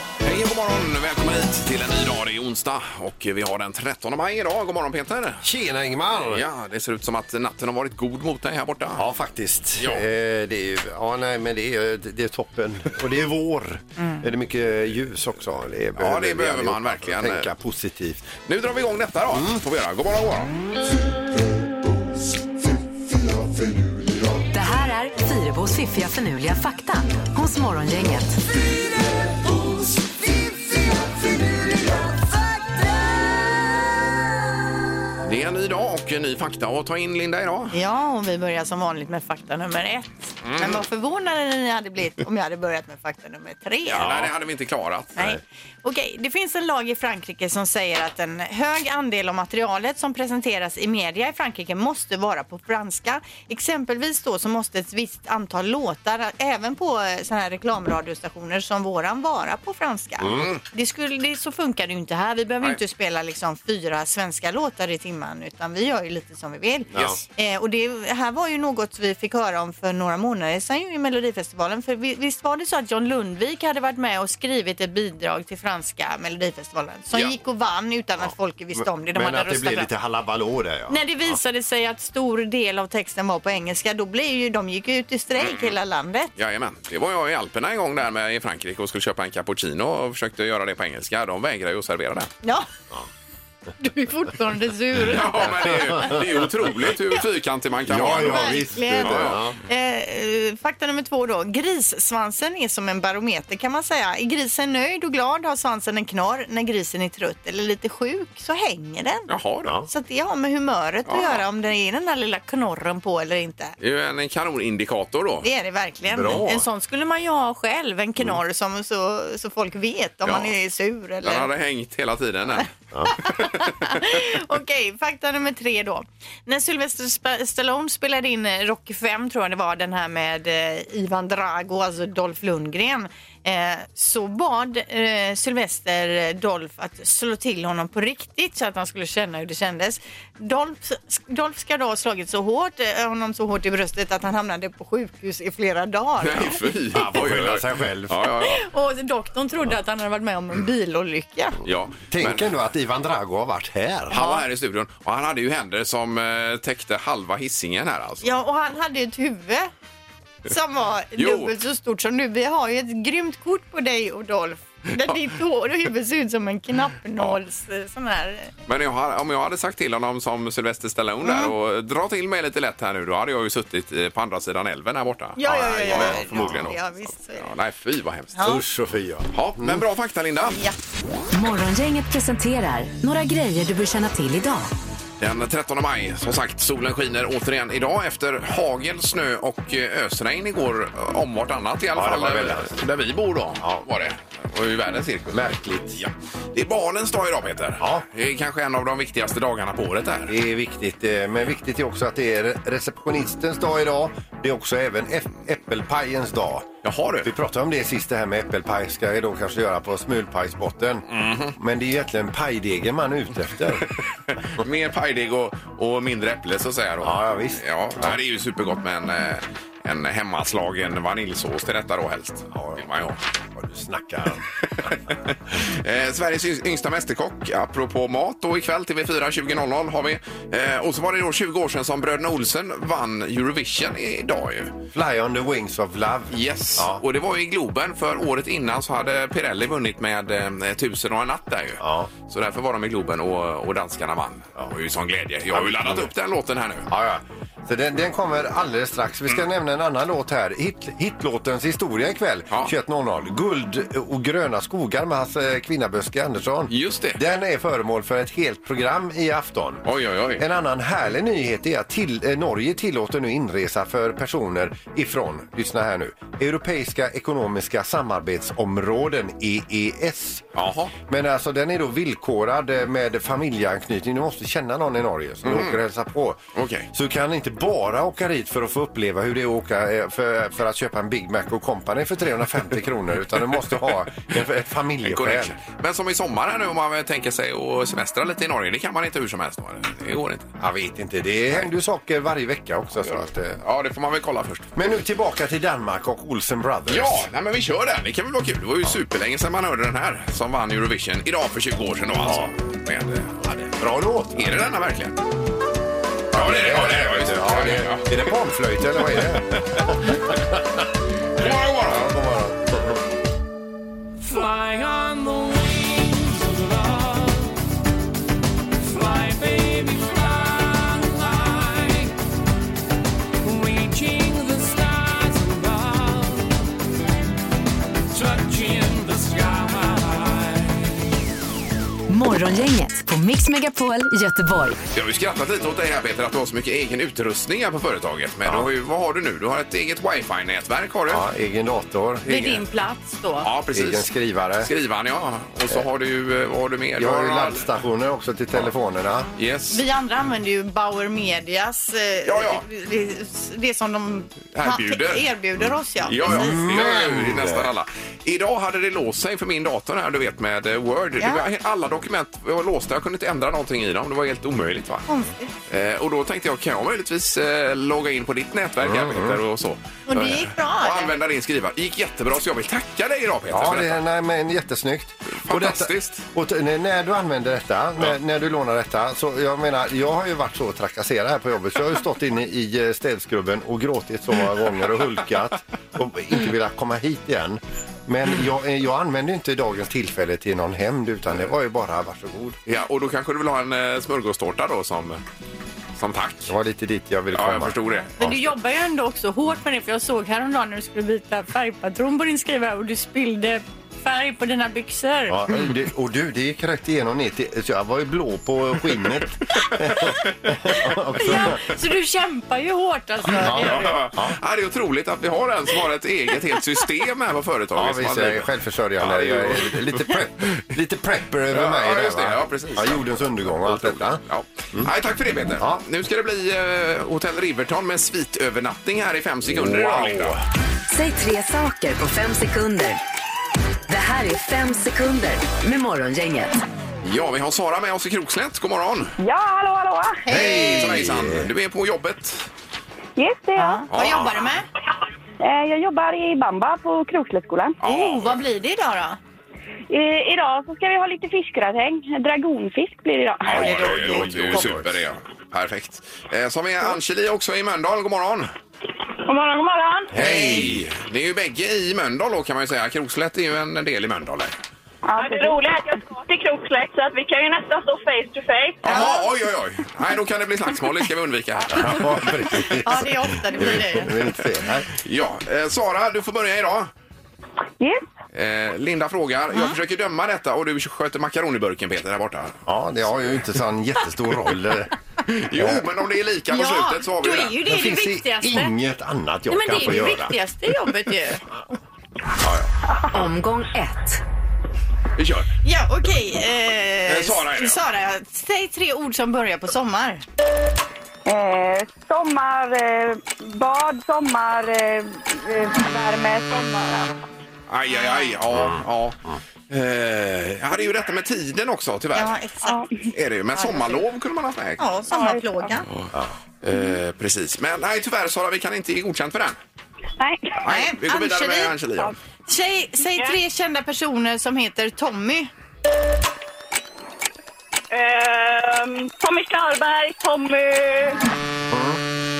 Hej och god morgon! Välkommen hit till en ny dag. Det är onsdag och vi har den 13 maj idag. God morgon Peter! Tjena Ingmar! Ja, Ja, det ser ut som att natten har varit god mot dig här borta. faktiskt. Ja. Eh, det är ju, ja nej men det är, det är toppen. Och det är vår. Mm. Det är mycket ljus också. Det behöver, vi behöver man allihopa verkligen. Tänka positivt. Nu drar vi igång detta då. Får vi göra. God morgon, god morgon. Det här är Fyrebos fiffiga förnuliga fakta hos Morgongänget. Det är en ny dag och en ny fakta att ta in Linda idag. Ja, och vi börjar som vanligt med fakta nummer ett. Mm. Men vad förvånade ni hade blivit om jag hade börjat med fakta nummer tre. Nej, det hade vi inte klarat. Nej. Okej, det finns en lag i Frankrike som säger att en hög andel av materialet som presenteras i media i Frankrike måste vara på franska. Exempelvis då så måste ett visst antal låtar, även på eh, såna här reklamradiostationer som våran, vara på franska. Det skulle, det, så funkar det ju inte här. Vi behöver ju Mm. Nej. inte spela liksom fyra svenska låtar i timmen utan vi gör ju lite som vi vill. Yes. Eh, och det här var ju något vi fick höra om för några månader sedan ju i Melodifestivalen. För vi- visst var det så att John Lundvik hade varit med och skrivit ett bidrag till franska Melodifestivalen som Ja. gick och vann utan att folk visste om det. De men hade att det röstat blir fram. lite halabaloo där ja. När det visade sig att stor del av texten var på engelska då blev ju de gick ut i strejk hela landet. Jajamän. Det var jag i Alperna en gång där med i Frankrike och skulle köpa en cappuccino och försökte göra det på engelska. De vägrade ju att servera det. Ja. Du är fortfarande sur. Ja, men det är ju det är ju otroligt hur fyrkantig man kan Ja, vara. ja, visst. det är Verkligen. det. Ja. Eh, eh, fakta nummer två då. Grissvansen är som en barometer kan man säga. Är grisen nöjd och glad har svansen en knorr. När grisen är trött eller lite sjuk så hänger den. Jaha, då. Så att det har med humöret att göra om det är den där lilla knorren på eller inte. Det är ju en kanonindikator då. Det är det verkligen. Bra. En sån skulle man ju ha själv, en knorr som så, så folk vet om Ja. man är sur eller... Den hade hängt hela tiden. där. Okej, fakta nummer tre då. När Sylvester Sp- Stallone spelade in eh, Rocky 5, tror jag det var, den här med eh, Ivan Drago, alltså Dolph Lundgren, eh, så bad eh, Sylvester eh, Dolph att slå till honom på riktigt så att han skulle känna hur det kändes. Dolph, Dolph ska då ha slagit så hårt, eh, honom så hårt i bröstet att han hamnade på sjukhus i flera dagar. Nej, fy! Han får skylla sig själv. Ja, ja, ja. Och doktorn trodde att han hade varit med om en bilolycka. ja. Tänk Men ändå att Ivan Drago har varit här. han var här i studion och han hade ju händer som eh, täckte halva hissingen här alltså. Ja, och han hade ett huvud som var Jo. dubbelt så stort som nu. Vi har ju ett grymt kort på dig och Dolph. Där ditt hår och huvud ser ut som en knappnåls eh, sån här. Men jag, har- om jag hade sagt till honom som Sylvester Stallone där Mm. och dra till mig lite lätt här nu då hade jag ju suttit eh, på andra sidan älven här borta. Ja, ja, ja, ja, ja, men förmodligen ja, då. ja, visst, så är det. Ja, nej, fy vad hemskt. Ja. Mm. Usch och fy ja. Ja, men bra fakta Linda. Ja. Morgongänget presenterar några grejer du bör känna till idag. Den 13 maj, som sagt, solen skiner återigen idag efter hagel, snö och eh, ösregn igår. eh, Om vartannat i alla Ja, det fall, var eh, väldigt. där vi bor då. Var det. Och i världens cirkus. Märkligt. Ja. Det är barnens dag idag Peter. Ja. Det är kanske en av de viktigaste dagarna på året där. Det är viktigt, eh, men viktigt är också att det är receptionistens dag idag. Det är också även äpp- äppelpajens dag. Jaha Vi du. pratade om det sist, det här med äppelpaj ska jag då kanske göra på smulpajsbotten. Mhm. Men det är ju egentligen pajdegen man är ute efter. Mer pajdeg och, och mindre äpple så att säga då. Ja, ja, visst. Ja, nej, det är ju supergott med en, eh, en hemmaslagen vaniljsås till detta då helst. Ja, Vill man ju ha. Vad du snackar. Eh, Sveriges yng- yngsta mästerkock, apropå mat, och ikväll TV4 20.00 har vi. Eh, och så var det då 20 år sedan som bröderna Olsen vann Eurovision i- idag ju. Fly on the wings of love. Yes, Ja. och det var ju i Globen för året innan så hade Pirelli vunnit med eh, Tusen och en natt där ju. Ja. Så därför var de i Globen och, och danskarna vann. Det var ju sån glädje. Jag har ju laddat upp den låten här nu. Ja, ja. Så den, den kommer alldeles strax. Vi Mm. ska nämna en annan låt här. Hit, hitlåtens historia ikväll. Ja. 21.00. Guld och gröna skogar med hans eh, kvinna Böske Andersson. Just det. Den är föremål för ett helt program i afton. Oj, oj, oj. En annan härlig nyhet är att till, eh, Norge tillåter nu inresa för personer ifrån, lyssna här nu, Europeiska ekonomiska samarbetsområden, EES. Jaha. Men alltså den är då villkorad eh, med familjeanknytning. Du måste känna någon i Norge som du åker och hälsar på. Mm. Okej. Så du kan inte bara åka dit för att få uppleva hur det är att åka eh, för, för att köpa en Big Mac och Company för 350 kronor utan du måste ha en- ett familjeskäl. Correct. Men som i sommar här nu om man tänker sig att semestra lite i Norge, det kan man inte hur som helst. då, eller? Det går inte. Jag vet inte, det händer ju saker varje vecka också. Så att, eh. Ja, det får man väl kolla först. Men nu tillbaka till Danmark och Olsen Brothers. Ja, nej, men vi kör den. Det kan väl vara kul. Det var ju superlänge sedan man hörde den här som vann Eurovision. Idag för 20 år sedan då alltså. Med, ja, det- Bra låt! är det denna verkligen? Ja, det är det. Ja, det är det. Just det. Ja, det, är det. ja. Är det panflöjt eller vad är det? God morgon, god morgon. God morgon. Fly on the wings of love. Fly, baby, fly. Reaching the stars above. Touching the sky. Morgongänget på Mix Megapol i Göteborg. Jag har ju skrattat lite åt dig här Peter att du har så mycket egen utrustning här på företaget. Men du har ju, vad har du nu? Du har ett eget wifi-nätverk har du. Ja, egen dator, Vid din plats då? Ja, egen precis. skrivare. Skrivaren ja. Och så har du ju, eh, vad har du mer? Jag har ju Du all- laddstationer också till telefonerna. Yes. Vi andra använder ju Bauer Medias, eh, Ja, ja. Det, det som de Erbjuder. erbjuder oss. Ja. Ja, ja. Men... Det är nästan alla. Idag hade det låst sig för min dator här, du vet med eh, Word. Ja. Det var, alla dokument var låsta, jag kunde inte ändra någonting i dem. Det var helt omöjligt va? Konstigt. Eh, och då tänkte jag, kan jag möjligtvis eh, logga in på ditt nätverk här Peter och så? Mm, Och det gick bra, Och eller? använda din skrivare. Det gick jättebra så jag vill tacka dig idag Peter Ja, för det detta. är, nej, men jättesnyggt. Och detta- Fantastiskt. Och t- när- när du använder detta, när, när du lånar detta, så jag menar, jag har ju varit så trakasserad här på jobbet så jag har ju stått inne i eh, städskrubben och gråtit så många gånger och hulkat och inte velat komma hit igen. Men jag, eh, jag använde ju inte dagens tillfälle till någon hämnd utan det var ju bara varsågod. Ja, och då kanske du vill ha en eh, smörgåstårta då som, som tack? Det var lite dit jag ville komma. Ja, jag förstod det. Men du jobbar ju ändå också hårt med det för jag såg häromdagen när du skulle byta färgpatron på din skrivare och du spillde färg på dina byxor. Ja, det, och du, det gick rätt igenom ner till, så jag var ju blå på skinnet. Också. Ja, så du kämpar ju hårt alltså. Det gör Ja, du. ja, ja. Ja, det är otroligt att vi har en som har ett eget helt system här på företaget. Ja, som visst, man jag är driver. självförsörjande. Ja, det är jag ju- är lite, prep, lite prepper över Ja, mig. ja, där, just det. va? Ja, precis. Ja, jordens undergång och allt detta. Ja. Nej, tack för det Peter. Ja. Nu ska det bli eh, Hotell Riverton med svitövernattning här i fem sekunder idag, Linda. Säg tre saker på fem sekunder. Det här är fem sekunder med Morgongänget. Ja, vi har Sara med oss i Krokslätt. God morgon! Ja, hallå, hallå! Hej! Hejsan. Du är på jobbet. Yes, det är jag. Vad jobbar du med? Eh, Jag jobbar i Bamba på Krokslättsskolan. Oh, vad blir det idag då? Eh, Idag så ska vi ha lite fiskgratäng. Dragonfisk blir det idag. Ja, det låter ju super det. Perfekt. Eh, som är Angeli också i Mölndal. God morgon! God morgon, god morgon! Hej! Det är ju bägge i Mölndal då kan man ju säga. Krokslätt är ju en del i Mölndal. där. Ja, det roliga är att jag ska till Krokslätt så att vi kan ju nästan stå face to face. Jaha, oj, oj, oj. Nej, då kan det bli slagsmål. Det ska vi undvika. här. Ja, precis. Ja, det är ofta det blir Jag det. vill inte se. Nej. Ja, eh, Sara, du får börja idag. Yes. Eh, Linda frågar. Jag försöker döma detta och du sköter makaroniburken, Peter, där borta. Ja, det har ju inte sån jättestor roll. Eh, Jo, men om det är lika på Ja, slutet så har vi då ju är ju det. det det finns viktigaste. inget annat jag Nej, men kan det få är det göra. viktigaste jobbet ju. Omgång ett. Vi kör. Ja, okej. Eh, Eh, Sara är det. Sara, säg tre ord som börjar på sommar. Eh, sommar, eh, bad, sommar, eh, eh, värme, sommar. Aj, aj, aj. Ja, ja. Eh, jag hade ju detta med tiden också, Ja, tyvärr. Ja. exakt. Är det ju. Men sommarlov kunde man ha haft med. Ja, sommarplåga. Eh, precis. Men nej, tyvärr Sara, vi kan inte ge godkänt för den. Eh, Nej. Nej, Vi går vidare med Angeli. Angeli. ja. Säg, säg tre kända personer som heter Tommy. Eh, Tommy Skarberg, Tommy...